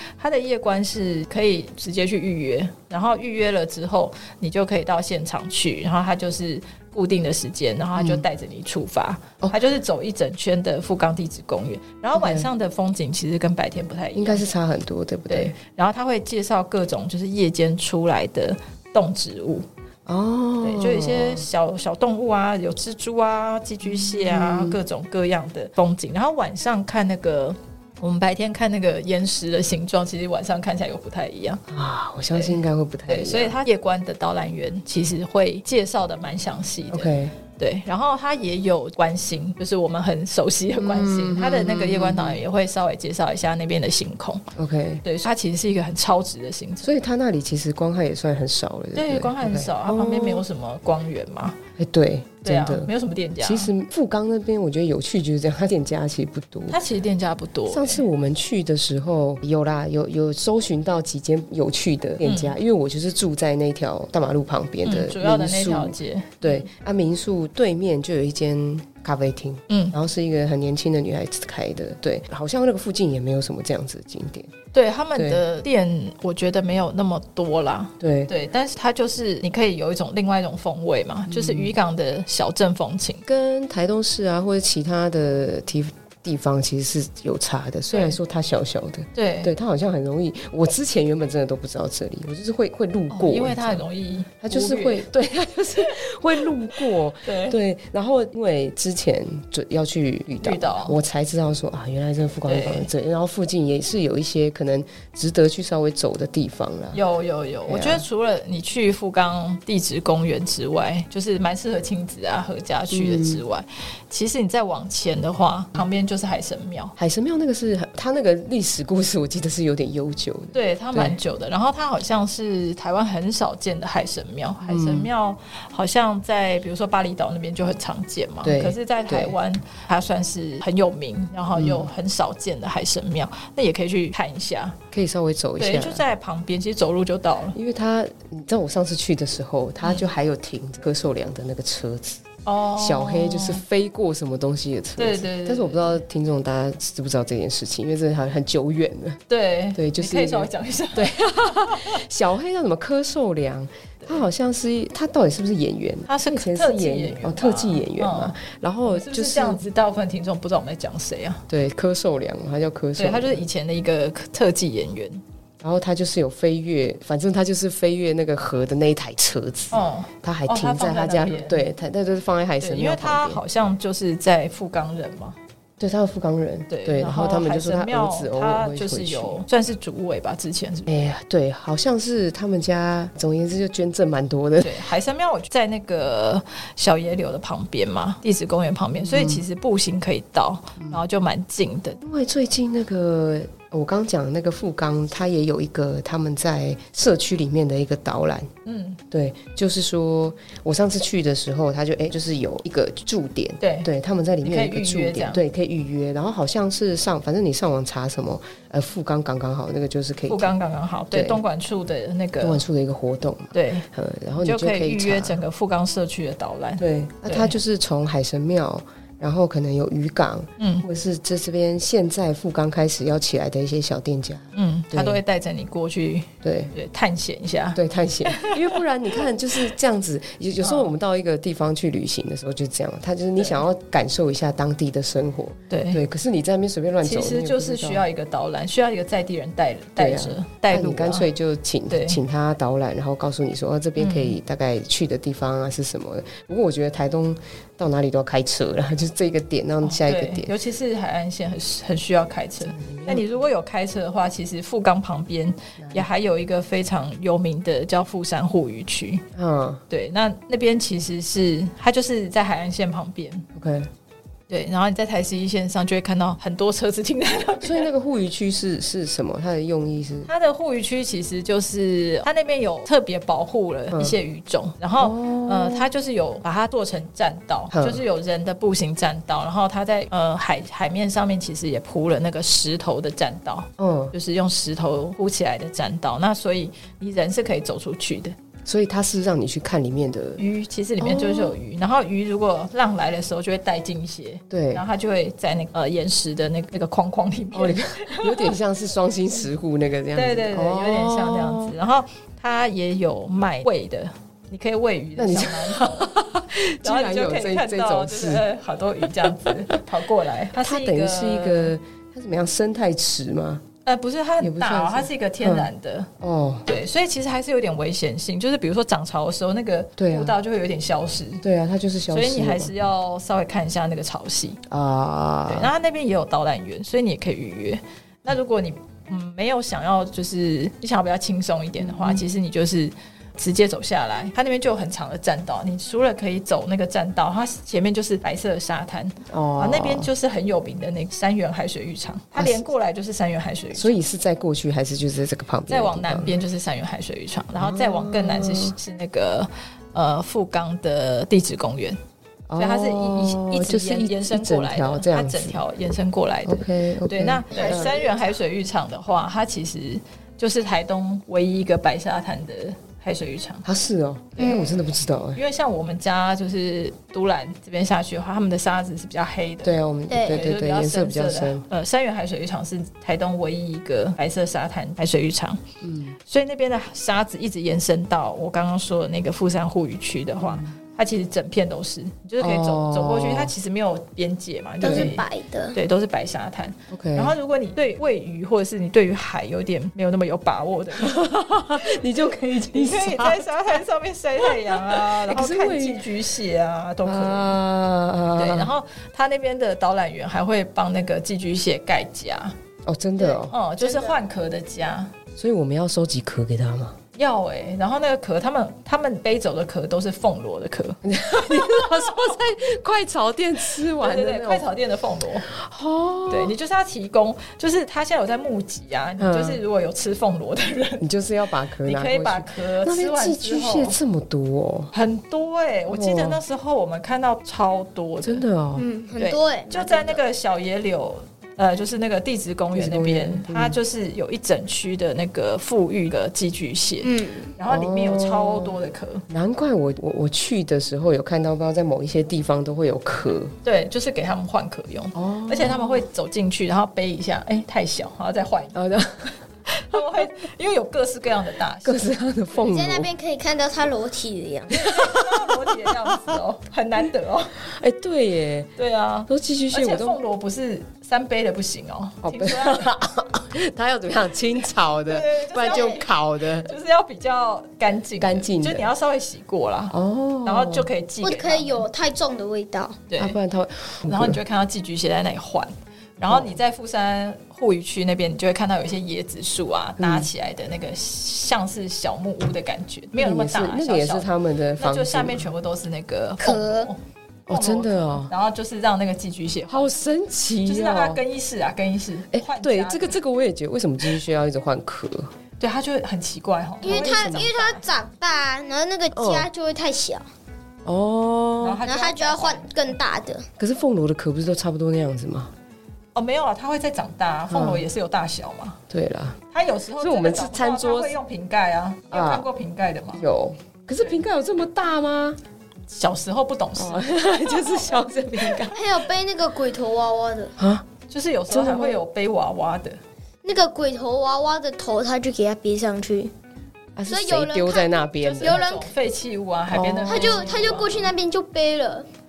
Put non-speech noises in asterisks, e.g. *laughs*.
它的夜观是可以直接去预约，然后预约了之后，你就可以到现场去，然后它就是固定的时间，然后它就带着你出发，哦它就是走一整圈的富冈地质公园，然后晚上的风景其实跟白天不太一样，应该是差很多，对不对对？，然后它会介绍各种就是夜间出来的动植物，哦，对，就有一些小小动物啊，有蜘蛛啊、寄居蟹啊，嗯各种各样的风景。然后晚上看那个，我们白天看那个岩石的形状，其实晚上看起来又不太一样。啊，我相信应该会不太一对，样，所以它夜观的导览员其实会介绍的蛮详细的。 OK，对，然后它也有关心，就是我们很熟悉的关嗯心，它的那个夜观导览员也会稍微介绍一下那边的星空。 OK，对，所以它其实是一个很超值的行程。所以他那里其实光害也算很少了，对不对，对，光害很少，它 OK 旁边没有什么光源嘛，哎，对，对真啊，的没。有什么店家。其实富冈那边我觉得有趣就是这样，它店家其实不多。它其实店家不多，上次我们去的时候，有啦，有有搜寻到几间有趣的店家，因为我就是住在那条大马路旁边的、嗯主要的那条，街，对，啊，民宿对面就有一间咖啡厅，嗯，然后是一个很年轻的女孩子开的，对，好像那个附近也没有什么这样子的景点，对他们的店，我觉得没有那么多啦。对，对，但是它就是你可以有一种另外一种风味嘛，嗯就是渔港的小镇风情。跟台东市啊或者其他的地地方其实是有差的，虽然说它小小的，对对，它好像很容易，我之前原本真的都不知道这里，我就是会会路哦过，因为它很容易忽略，他就是会， *laughs* 对他就是会路过，对对。然后因为之前准要去绿岛，绿岛我才知道说啊，原来这个富冈港在这里，然后附近也是有一些可能值得去稍微走的地方啦。有有有，我对啊觉得除了你去富冈地质公园之外，就是蛮适合亲子啊、合家去嗯的之外，其实你再往前的话，旁边就是海神庙。海神庙那个是它那个历史故事，我记得是有点悠久的。对，它蛮久的。然后它好像是台湾很少见的海神庙，海嗯神庙好像在比如说巴厘岛那边就很常见嘛。对嗯可是，在台湾它算是很有名，然后又很少见的海神庙，那也可以去看一下。可以稍微走一对，下就。在旁边，其实走路就到了。因为它，你知道我上次去的时候，它就还有停柯受良的那个车子，嗯哦小黑就是飞过什么东西的车子。对对对但是我不知道听众大家知不知道这件事情，因为这好像很久远了。对对就是你可以稍微讲一下。对，小黑叫什么柯受良，他好像是他到底是不是演员？他是以前特是技演演员员哦，吧嗯特技演员嘛。然后是就不是这样子？大部分听众不知道我们在讲谁啊？对柯受良，他叫柯受对，良，他就是以前的一个特技演员。然后他就是有飞跃，反正他就是飞跃那个河的那一台车子，哦，他还哦停他放他在家那，边对，他那就是放在海对，神因为庙他旁边。好像就是在富冈人嘛。对，他是富冈人，对，然后他们就说他海神庙儿子偶尔他会就是回去。有算是主委吧，之前是不哎是？呀，对，好像是他们家，总而言之就捐赠蛮多的。对，海神庙我在那个小野柳的旁边嘛，地质公园旁边，所以嗯其实步行可以到，然后就蛮近的。因为最近那个我刚讲那个富冈，它也有一个他们在社区里面的一个导览。嗯，对，就是说我上次去的时候，他就哎、就是有一个驻点。对，对，他们在里面有一你可以个预驻约这点，样对，可以预约。然后好像是上，反正你上网查什么，呃，富冈刚刚好，那个就是可以富冈刚刚好，对，对东莞处的那东莞个，处的一个活动嘛。对，呃，然后你就可可以以预约查整个富冈社区的导览。对，那对它就是从海神庙，然后可能有渔港，嗯或者是这这边现在富冈开始要起来的一些小店家，嗯，他对都会带着你过去对。对探险一下。对，探险， *laughs* 因为不然你看就是这样子。有有时候我们到一个地方去旅行的时候就是这样，它就是你想要感受一下当地的生活，对。对。可是你在那边随便乱走，哎其实你也不就是知道需要一个导览，需要一个在地人带带对啊着那带路你啊，干脆就请对嗯请他导览，然后告诉你说、啊、这边可以大概去的地方啊是什么的。不过我觉得台东到哪里都要开车，然后 *laughs* 就是这个点到下一个哦对点，尤其是海岸线很很需要开车。那你如果有开车的话，其实富鹿港旁边也还有一个非常有名的叫富山护渔区。嗯对，那那边其实是它就是在海岸线旁边。 ，OK。对，然后你在台十一线上就会看到很多车子停在那边。所以那个护渔区是是什么？它的用意是 *laughs* 它的护渔区其实就是它那边有特别保护了一些鱼种，然后、呃，它就是有把它做成栈道，哦嗯就是有人的步行栈道，然后它在呃海海面上面其实也铺了那个石头的栈道，嗯，就是用石头铺起来的栈道。那所以你人是可以走出去的。所以它是让你去看里面的，鱼其实里面就是有鱼，然后鱼如果浪来的时候就会带进一些，对然，后它就会在那个呃岩石的那个那个框框里面，哦，你看有点像是双星石户那个这样子，对对对，哦有点像这样子。。然后它也有卖喂的，你可以喂鱼那的你小馒头，然后你就可 *laughs* 竟然有这以看这到种就事是呃好多鱼这样子跑过来。它 *laughs* 它是等于是一个，它怎么样生态池吗？呃，不是它也很不大、算哦，是它是一个天然的，哦，对，所以其实还是有点危险性，就是比如说涨潮的时候，那个对啊步道就会有点消失。对啊，它就是消所失了以嘛，你还是要稍微看一下那个潮汐，对，然啊，后它那边也有导览员，所以你也可以预约。那如果你嗯没有想要，就是你想要比较轻松一点的嗯话，其实你就是直接走下来，它那边就有很长的栈道。你除了可以走那个栈道，它前面就是白色的沙滩啊哦，，那边就是很有名的那个三元海水浴场，它啊连是过来就是三元海水浴场。所以是在过去还是就是在这个旁边？再往南，边就是三元海水浴场，然后再往更南是哦是那个呃富冈的地质公园，哦所以它是一一一就直是延一延伸一过整来条的，这它样子整条延伸过来的。 OK，对，那海三元海水浴场的话，它其实就是台东唯一一个白沙滩的海水浴场。它是哦，嗯哎，我真的不知道哎。因为像我们家就是都兰这边下去的话，他们的沙子是比较黑的，对啊，我们对就是对对，颜色比较深的。。呃，三元海水浴场是台东唯一一个白色沙滩海水浴场，嗯，所以那边的沙子一直延伸到我刚刚说的那个富山护渔区的话。它其实整片都是，你就是可以走、嗯哦走过去，它其实没有边界嘛，你就都可是以白的。对，都是白沙滩。 OK，然后，如果你对喂鱼或者是你对于海有点没有那么有把握的， *laughs* 你就可以去哎你可以在沙滩上面晒太阳 *laughs* 啊，然可后是看喂鱼寄居蟹啊，都可以。啊，对，然后后他那边的导览员还会帮那个寄居蟹盖家，哦，真的哦，哦、就是换壳的家。所以我们要收集壳给他吗？要哎、然后那个壳，他们他们背走的壳都是凤螺的壳，我说在快炒店吃对完对的对，那快种炒店的凤螺。哦，对你就是要提供，就是他现在有在募集啊，你嗯就是如果有吃凤螺的人，你就是要把壳你拿可以把过去。壳那吃边完寄之居后蟹，哦这么多哦，很多哎、我记得那时候我们看到超多的，真的哦，嗯，很对多哎、就在那个小野柳。呃，就是那个地质公园那边地质公园，嗯它就是有一整区的那个富裕的寄居蟹，嗯，然后里面有超多的壳，难怪我我我去的时候有看到，不知道在某一些地方都会有壳对，就是给他们换壳用。哦，而且他们会走进去，然后背一下，哎、太小，然后再换一个。 *laughs* 然后就他们会因为有各式各样的大小各，式各样的凤你螺在，那边可以看到它裸体的样子。罗姐这样子哦，很难得哦。哎，对耶，对啊，都寄居而蟹且我都凤螺不是三杯的不行哦，哦听说 *laughs* 要 *laughs* 它要怎么样清炒对的对对就是，不然要就烤的就是要比较干净的，干净就的你要稍微洗过啦，哦，然后就可以寄不给他可们以有太重的味道。对啊，，不然它会，然后你就会看到寄居蟹在那里换，然嗯后你在富山护渔区那边，你就会看到有一些椰子树啊嗯搭起来的那个像是小木屋的感觉，没有那么大，那个也是那个也小小是的他们的那房就子，下面全部都是那个壳凤螺哦，真的哦，然后就是让那个寄居蟹，好神奇哦！就是让它更衣室啊，更衣室哎、换家对这个这个我也觉得，为什么寄居蟹要一直换壳？对它就会很奇怪哈，因为它因为它长大，然后那个家就会太小，哦，它然后它就要换更大的。可是凤螺的壳不是都差不多那样子吗？哦没有啊，它会再长大，凤螺也是有大小嘛。对啦，它有时候嗯所以我们真的找不到吃餐桌它会用瓶盖啊，你有啊看过瓶盖的吗？有。可是瓶盖有这么大吗？小时候不懂事，哦， *laughs* 就是小这瓶盖还有背那个鬼头娃娃的，啊，就是有时候真的还吗会有背娃娃的，那个鬼头娃娃的头，它就给它别上去，啊是所以有谁人丢在那边就是的？有人那种废弃物啊，海边的废它弃物就啊，！它就过去那边就背了，